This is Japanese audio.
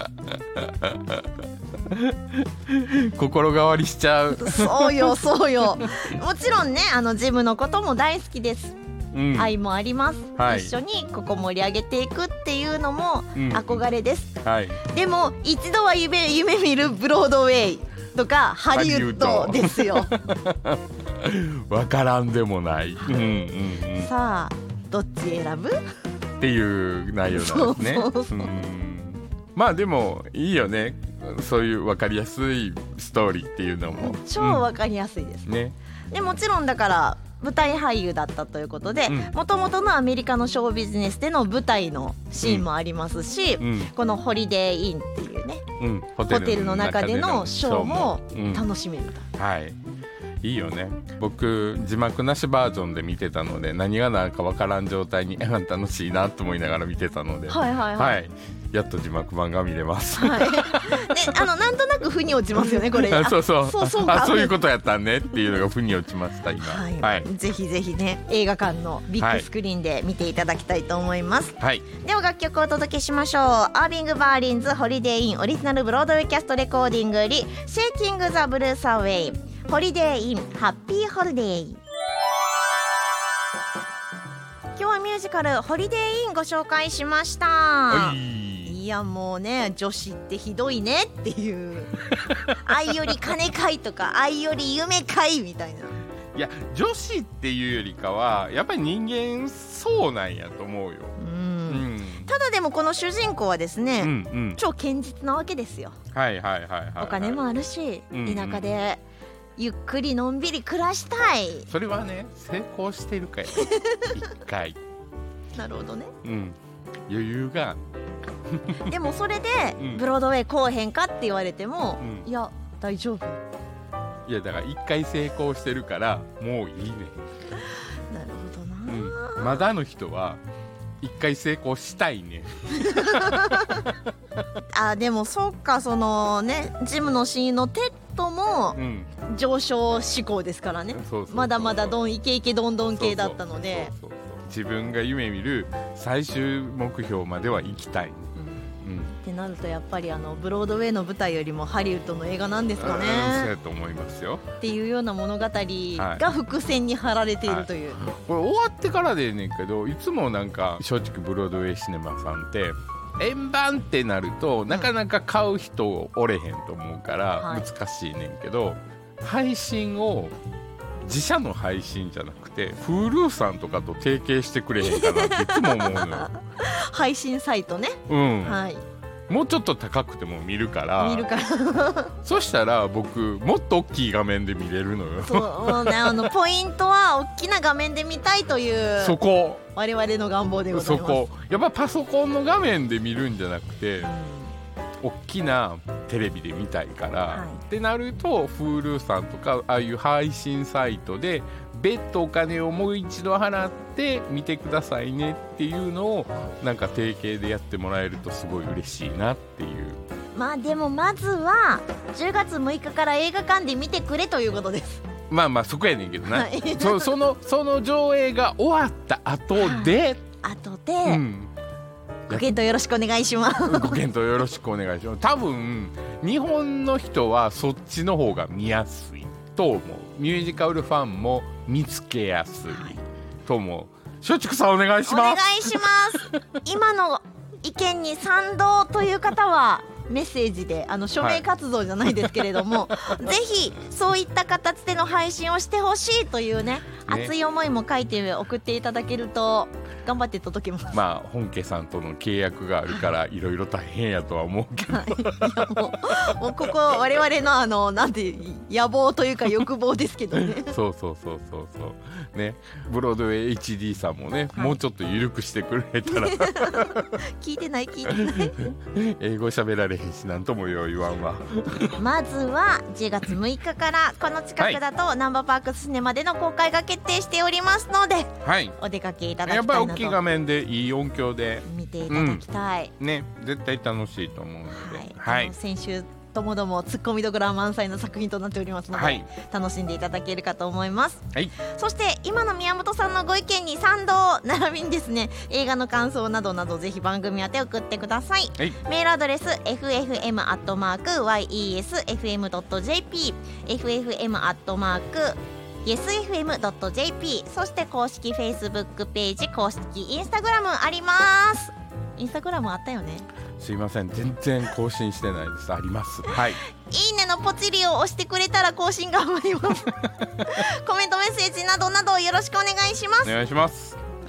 心変わりしちゃう、そう よそうよもちろんねあのジムのことも大好きです、うん、愛もあります、はい一緒にここ盛り上げていくっていうのもうん憧れです、はいでも一度は夢夢見るブロードウェイとかハリウッドですよわからんでもない、うんうんうん、さあどっち選ぶっていう内容なんですねそうそうそううんまあでもいいよねそういうわかりやすいストーリーっていうのも超うんわかりやすいです、ねでもちろんだから舞台俳優だったということでうんもともとのアメリカのショービジネスでの舞台のシーンもありますし、うんこの「ホリデーイン」っていうねうん、ホホテルの中でのショーもショーもうん楽しめると、はい。いいよね僕字幕なしバージョンで見てたので何がなんかわからん状態に 楽しいなと思いながら見てたので、ははいはいいはい、やっと字幕版が見れます。はい ね、あのなんとなく腑に落ちますよねこれ あそうそうあそうそうかあそういうことやったんねっていうのが腑に落ちました今。は、はいい、はいぜひぜひね映画館のビッグスクリーンで見ていただきたいと思います、では楽曲をお届けしましょうアービング・バーリンズ・ホリデー・インオリジナルブロードウェイキャストレコーディングより「シェイキング・ザ・ブルース・アウェイ」「ホリデー・イン・ハッピー・ホリデー・イン」今日はミュージカル「ホリデー・イン」ご紹介しました、はいいやもうね女子ってひどいねっていう愛より金かいと か愛より夢かいみたいないや女子っていうよりかはやっぱり人間そうなんやと思うよ。ううんん、ただでもこの主人公はですね、うん、うん、超堅実なわけですよ、はいはいはいはい、はい。お金もあるし、うんうん田舎でゆっくりのんびり暮らしたいそれはね成功して るから一回、なるほどねうん、余裕がでもそれでうんブロードウェイこうへんかって言われても、うんいや大丈夫いやだから一回成功してるからもういいね、なるほどうな、ん、まだの人は一回成功したいねあでもそっかそのねジムの親友のテッドもうん上昇志向ですからねそうそうそうまだまだどんイケイケどんどん系だったのでそうそうそうそう自分が夢見る最終目標までは行きたいね、うんってなるとやっぱりあのブロードウェイの舞台よりもハリウッドの映画なんですかうんそうねやと思いますよっていうような物語はが伏線に貼られているという、これ終わってからでええねんけどいつもなんか松竹ブロードウェイシネマさんって円盤ってなるとなかなか買う人おれへんと思うかはらい難しいねんけど、配信を自社の配信じゃなくて Hulu さんとかと提携してくれへんかなっていつも思う 配信サイトね、のよ、うんはいもうちょっと高くても見るから見るから そしたら僕もっと大きい画面で見れるのよそうもうねあのポイントは大きな画面で見たいというそこ我々の願望でござそいますこやっぱパソコンの画面で見るんじゃなくて大きなテレビで見たいから、はいってなると Hulu さんとかああいう配信サイトで別途お金をもう一度払って見てくださいねっていうのをなんか提携でやってもらえるとすごい嬉しいなっていうまあでもまずは10月6日から映画館で見てくれということですまあまあそこやねんけどな、はいそそのその上映が終わった後で、あとで、うんご検討よろしくお願いしますご検討よろしくお願いします多分日本の人はそっちの方が見やすいと思うミュージカルファンも見つけやすいと思う松竹さんお願いしお願ますいし ます今の意見に賛同という方はメッセージであの署名活動じゃないですけれども、ぜひそういった形での配信をしてほしいというね熱い思いも書いて送っていただけると頑張って届けますまあ本家さんとの契約があるからいろいろ大変やとは思うけどい やもうもうここ我々のあのなんて野望というか欲望ですけどね そうそうそうそうそうねブロードウェイ HD さんもね、はいもうちょっと緩くしてくれた ら聞いてない聞いて ない英語喋られへんしなんともよう言わんわまずは10月6日からこの近くだと、ナンバーパークスネマでの公開が決定しておりますのではいお出かけいただやっきたぱりい大なきい画と面でいい音響で見ていただきたい、ね絶対楽しいと思うのは、ではいあいの、先週ともどもツッコミどころ満載の作品となっておりますので、はい楽しんでいただけるかと思いますはいそして今の宮本さんのご意見に賛同並びにですね映画の感想などなどぜひ番組宛て送ってくださいはいメールアドレス ffm.yesfm.jp ffm.yesfm.jp そして公式 Facebook ページ公式 Instagram ありますインスタグラムあったよねすいません全然更新してないですあり ますはいいいねのポチリを押してくれたら更新頑張り ますコメントメッセージなどなどよろしくお願いしますお願いします